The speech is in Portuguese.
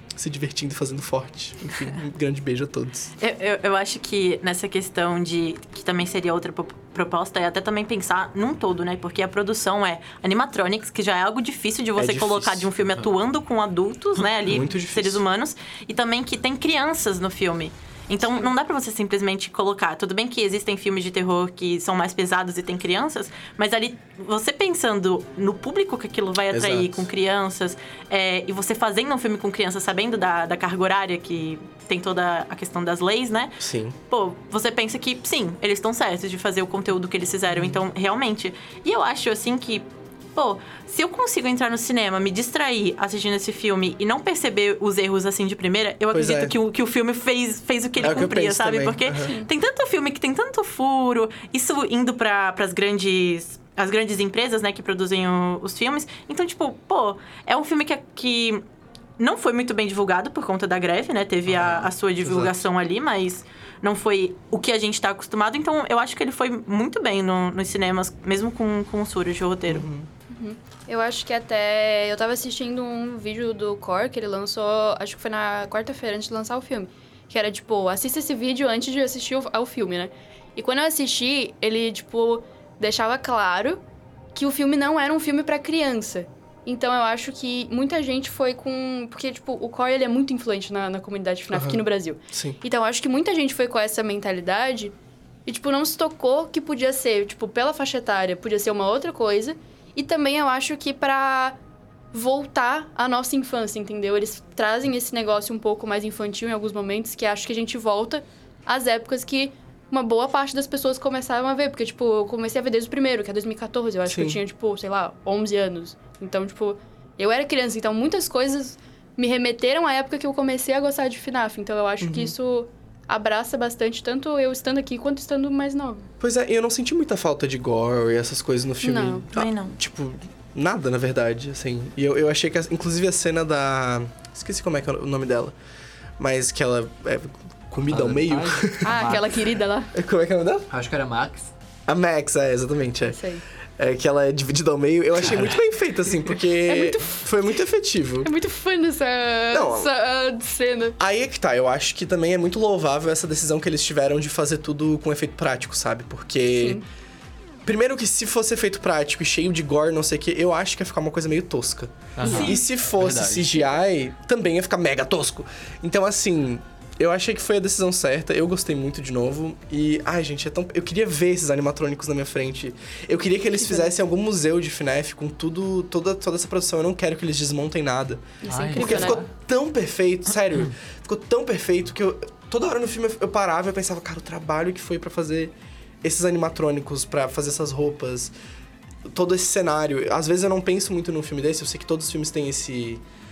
se divertindo e fazendo forte. Enfim, um grande beijo a todos. Eu, eu, eu, acho que nessa questão de. que também seria outra proposta, é até também pensar num todo, né? Porque a produção é animatronics, que já é algo difícil de você é colocar de um filme atuando com adultos, né? Ali, seres humanos. E também que tem crianças no filme. Então, não dá pra você simplesmente colocar. Tudo bem que existem filmes de terror que são mais pesados e tem crianças, mas ali, você pensando no público que aquilo vai atrair Exato. com crianças, é, e você fazendo um filme com crianças, sabendo da, da carga horária que tem toda a questão das leis, né? Sim. Pô, você pensa que, sim, eles estão certos de fazer o conteúdo que eles fizeram. Hum. Então, realmente. E eu acho, assim, que pô, se eu consigo entrar no cinema, me distrair assistindo esse filme e não perceber os erros assim de primeira, eu pois acredito é. que, o, que o filme fez, fez o que ele é cumpria, sabe? Também. Porque uhum. tem tanto filme que tem tanto furo, isso indo para as grandes as grandes empresas, né, que produzem o, os filmes. Então, tipo, pô, é um filme que, que não foi muito bem divulgado por conta da greve, né? Teve a, a sua divulgação ali, mas não foi o que a gente está acostumado. Então, eu acho que ele foi muito bem no, nos cinemas, mesmo com, com os furos de roteiro. Uhum. Uhum. Eu acho que até. Eu tava assistindo um vídeo do Core que ele lançou, acho que foi na quarta-feira antes de lançar o filme. Que era tipo, assista esse vídeo antes de assistir ao filme, né? E quando eu assisti, ele, tipo, deixava claro que o filme não era um filme para criança. Então eu acho que muita gente foi com. Porque, tipo, o Core ele é muito influente na, na comunidade FNAF uhum. aqui no Brasil. Sim. Então eu acho que muita gente foi com essa mentalidade e, tipo, não se tocou que podia ser, tipo, pela faixa etária, podia ser uma outra coisa. E também eu acho que para voltar à nossa infância, entendeu? Eles trazem esse negócio um pouco mais infantil em alguns momentos, que acho que a gente volta às épocas que uma boa parte das pessoas começaram a ver. Porque, tipo, eu comecei a ver desde o primeiro, que é 2014. Eu acho Sim. que eu tinha, tipo, sei lá, 11 anos. Então, tipo, eu era criança. Então, muitas coisas me remeteram à época que eu comecei a gostar de FNAF. Então, eu acho uhum. que isso abraça bastante, tanto eu estando aqui quanto estando mais nova. Pois é, eu não senti muita falta de gore e essas coisas no filme. Não, também não. Tipo, nada, na verdade, assim. E eu, eu achei que, inclusive, a cena da... Esqueci como é que é o nome dela. mas que ela é comida ao Ah, meio. Ah, aquela querida lá. Como é que é o nome dela? Acho que era Max. A Max, é, exatamente. É. Aí. É, que ela é dividida ao meio. Eu achei muito bem feito, assim, porque É muito- foi muito efetivo. É muito fã dessa, Não. essa ah, cena. Aí é que tá, eu acho que também é muito louvável essa decisão que eles tiveram de fazer tudo com efeito prático, sabe? Porque. Sim. Primeiro que se fosse efeito prático e cheio de gore, não sei o que, eu acho que ia ficar uma coisa meio tosca. Aham. E se fosse Verdade. CGI, também ia ficar mega tosco. Então, assim, eu achei que foi a decisão certa. Eu gostei muito de novo. E, ai, gente, é tão... eu queria ver esses animatrônicos na minha frente. Eu queria que eles fizessem algum museu de FNAF com tudo, toda, toda essa produção. Eu não quero que eles desmontem nada. Isso é incrível, Porque né? ficou tão perfeito, sério. ficou tão perfeito que eu. Toda hora no filme eu- parava e eu pensava, cara, o trabalho que foi pra fazer esses animatrônicos, pra fazer essas roupas, todo esse cenário. Às vezes eu não penso muito num filme desse, eu sei que todos os filmes têm esse,